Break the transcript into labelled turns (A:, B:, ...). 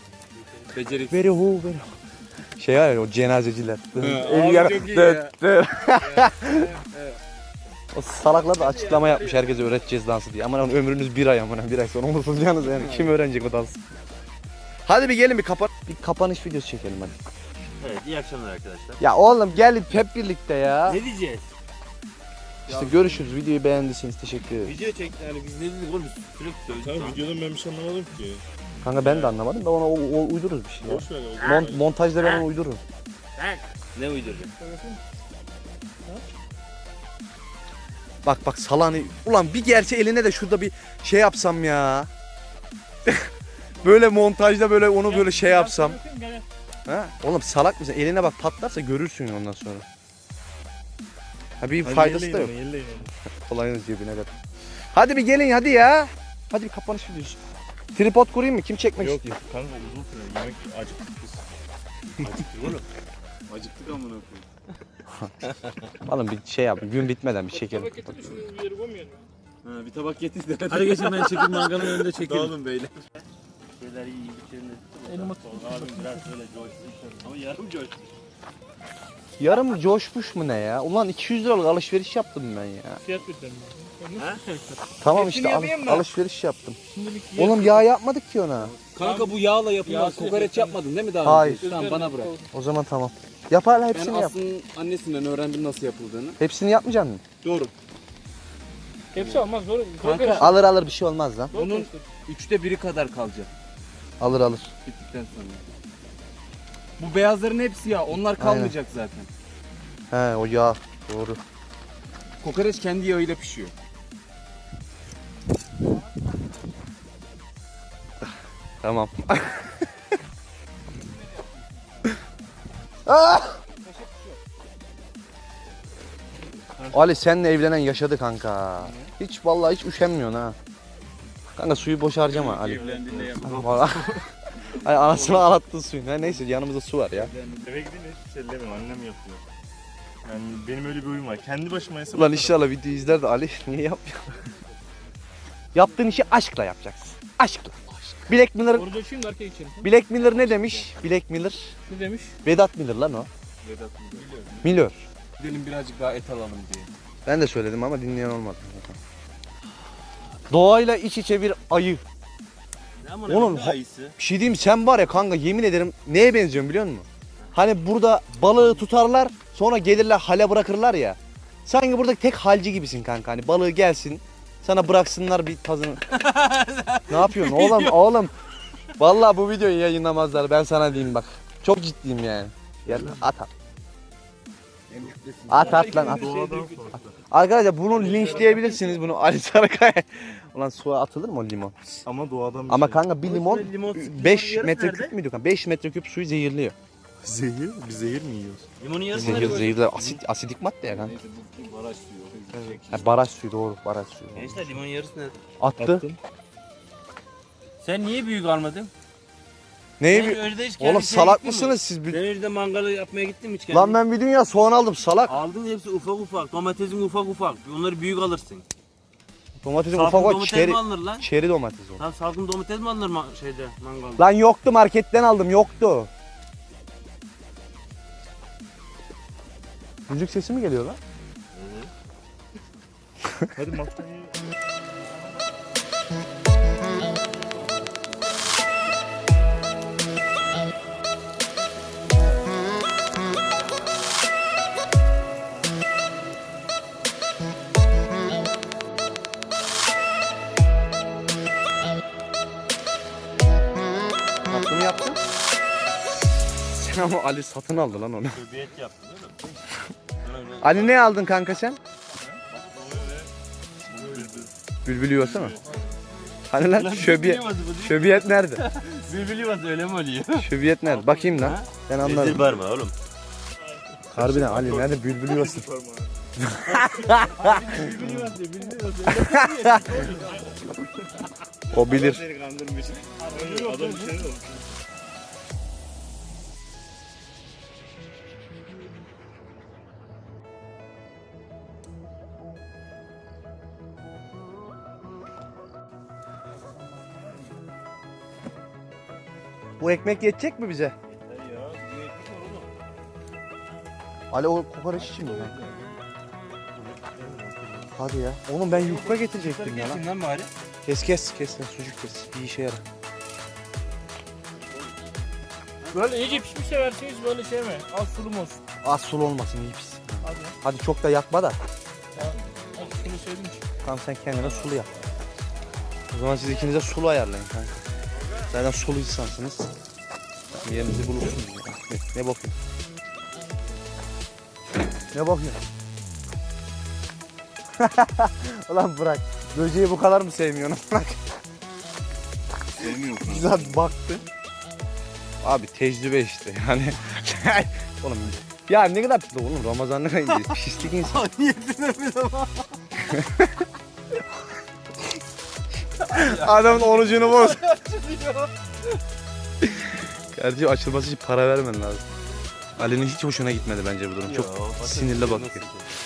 A: Beceriksiz.
B: Veri hu veri hu. Şey var ya o cenazeciler. Evi
A: abi
B: yak-
A: çok iyi
B: Dıt,
A: ya.
B: dıt. O salaklar da açıklama yapmış herkese öğreteceğiz dansı diye. Aman ömrünüz bir ay amına bir ay sonra unutulacaksınız yani. Kim öğrenecek o dansı? Hadi bir gelin bir kapan bir kapanış videosu çekelim hadi.
C: Evet iyi akşamlar arkadaşlar.
B: Ya oğlum gelin hep birlikte ya.
C: Ne diyeceğiz?
B: İşte görüşürüz. Videoyu beğendiyseniz teşekkür ederim.
C: Video çek yani biz ne dedik oğlum sürekli söyledik.
D: videodan ben bir şey anlamadım ki.
B: Kanka ben de anlamadım da ona o, o- uydururuz bir şey ya.
D: Boş ver ya.
B: Mont- montajda ben onu uydururum.
C: Ne uydurdun?
B: Bak bak salanı. Ulan bir gerçi eline de şurada bir şey yapsam ya. böyle montajda böyle onu böyle şey yapsam. Ha? Oğlum salak mısın? Eline bak patlarsa görürsün ondan sonra. Ha bir faydası da yok. Kolayınız cebine kadar. Hadi bir gelin hadi ya. Hadi bir kapanış videosu. Tripod kurayım mı? Kim çekmek
D: Yok
B: istiyor?
D: kanka uzun süre yemek acıktık biz.
A: Acıktık oğlum. Acıktık amına koyayım.
B: Oğlum bir şey yap. Gün bitmeden bir çekelim.
A: Ha, bir tabak getir de.
C: Hadi geçin ben çekim mangalın önünde çekelim.
A: Dağılın beyler.
C: Şeyler iyi içerinde.
E: Elim at.
C: Abim biraz böyle coşsun. Ama yarım coşsun.
B: Yarım coşmuş mu ne ya? Ulan 200 liralık alışveriş yaptım ben ya.
E: Fiyat.
C: Ha?
B: Tamam
E: Hepsini
B: işte al-
E: yapayım mı?
B: alışveriş yaptım.
E: Şimdilik
B: Oğlum yağ yapmadık ki ona.
A: Kanka bu yağla yapılmaz. Kokoreç yapmadın değil mi daha
B: Hayır.
A: önce? Tamam bana bırak.
B: O zaman tamam. Yap hala
A: Ben
B: hepsini yap.
A: Aslı'nın annesinden öğrendim nasıl yapıldığını.
B: Hepsini yapmayacaksın mı?
A: Doğru.
E: Hepsi olmaz zor.
A: Kanka,
B: Alır alır bir şey olmaz lan.
A: Bunun üçte biri kadar kalacak
B: Alır alır.
A: bittikten sonra. Bu beyazların hepsi ya. Onlar kalmayacak zaten.
B: He o yağ. Doğru.
A: Kokoreç kendi yağıyla pişiyor.
B: Tamam. Ah! Ali senle evlenen yaşadı kanka. Hiç vallahi hiç üşenmiyorsun ha. Kanka suyu boş harcama Ali.
C: Evlendiğinde yap.
B: Vallahi. Ay anasını ağlattın suyun. Ha, neyse yanımızda su var ya.
D: Eve gidince şey ellemiyorum. Annem yapıyor. Yani benim öyle bir huyum var. Kendi başıma hesap
B: Ulan inşallah video izler de Ali niye yapmıyor? Yaptığın işi aşkla yapacaksın. Aşkla. Black Miller,
E: Orada şimdi arkaya geçelim.
B: Black Miller ne demiş? Black Miller.
E: Ne demiş?
B: Vedat Miller lan o.
A: Vedat
B: Miller.
A: Gidelim birazcık daha et alalım diye.
B: Ben de söyledim ama dinleyen olmadı. Doğayla iç içe bir ayı.
C: Aman
B: Oğlum,
C: Oğlum
B: ha-
C: ayısı.
B: Bir şey diyeyim mi? sen var ya kanka yemin ederim neye benziyorsun biliyor musun? Hani burada balığı tutarlar sonra gelirler hale bırakırlar ya. Sanki buradaki tek halci gibisin kanka. Hani balığı gelsin sana bıraksınlar bir tazını. ne yapıyorsun oğlum oğlum? Vallahi bu videoyu yayınlamazlar ben sana diyeyim bak. Çok ciddiyim yani. Gel at at. At at lan at. Arkadaşlar bunu linçleyebilirsiniz bunu Ali Sarakaya. Ulan suya atılır mı o limon?
D: Ama doğadan bir
B: Ama
D: şey.
B: kanka bir limon
C: limon- limonun
B: 5
C: yarısı
B: metreküp müydü kanka? 5 metreküp suyu zehirliyor.
D: Zehir? Biz zehir mi yiyoruz?
C: Limonun yarısı
B: Zehir, zehirler asit, asidik madde ya kanka.
A: Neyse bu baraj suyu.
B: Ha, baraj suyu doğru baraj suyu.
C: Gençler limonun yarısı nerede?
B: Attı.
D: Attım.
C: Sen niye büyük almadın?
B: Neyi bir...
C: öyle hiç
B: Oğlum salak mısınız siz? Bir...
C: Sen öyle mangalı yapmaya gittin mi hiç kendin?
B: Lan ben bir dünya soğan aldım salak.
C: Aldın hepsi ufak ufak. Domatesin ufak ufak. Onları büyük alırsın.
B: Domatesin
C: Salkım
B: ufak ufak
C: domates
B: çeri,
C: mi alınır lan?
B: çeri domates o.
C: Lan salkım domates mi alınır ma- şeyde mangalda?
B: Lan yoktu marketten aldım yoktu. Müzik sesi mi geliyor lan?
D: Hadi matlayı.
B: Tatlı mı yaptın? Sen ama Ali satın aldı lan onu.
C: Değil mi?
B: Ali ne aldın kanka sen? Bülbül yuvası mı? Hani lan şöbiyet, şöbiyet nerede?
C: Bülbül yuvası öyle mi oluyor?
B: Şöbiyet nerede? Bakayım lan. Ben anlarım.
C: var mı oğlum?
B: Harbiden Ali nerede bülbül yuvası? o bilir.
D: Adam
B: Bu ekmek yetecek mi bize?
D: Ya bu ekmek var oğlum.
B: Ali o kokoreç için mi? lan? Hadi ya. Oğlum ben yufka getirecektim ya lan.
C: Kesin lan bari.
B: Kes kes kes lan sucuk kes. Bir işe yarar.
E: Böyle iyice pişmiş seversiniz böyle şey mi? Az sulu mu olsun?
B: Az sulu olmasın iyi pis.
E: Hadi.
B: Hadi çok da yakma da.
E: Az sulu sevdim ki.
B: Tamam sen kendine sulu yap. O zaman siz ikiniz de sulu ayarlayın kanka. Zaten sulu insansınız. Yerinizi bulursunuz. Ne, bakıyorsun? Ne bakıyorsun? Ulan bırak. Böceği bu kadar mı sevmiyorsun? Bırak.
D: Sevmiyorum.
B: Güzel baktı. Abi tecrübe işte yani. oğlum ya ne kadar oğlum Ramazan'da kayınca pislik insan. Adamın orucunu boz. Kardeşim açılması için para vermen lazım. Ali'nin hiç hoşuna gitmedi bence bu durum. Çok sinirli bakıyor.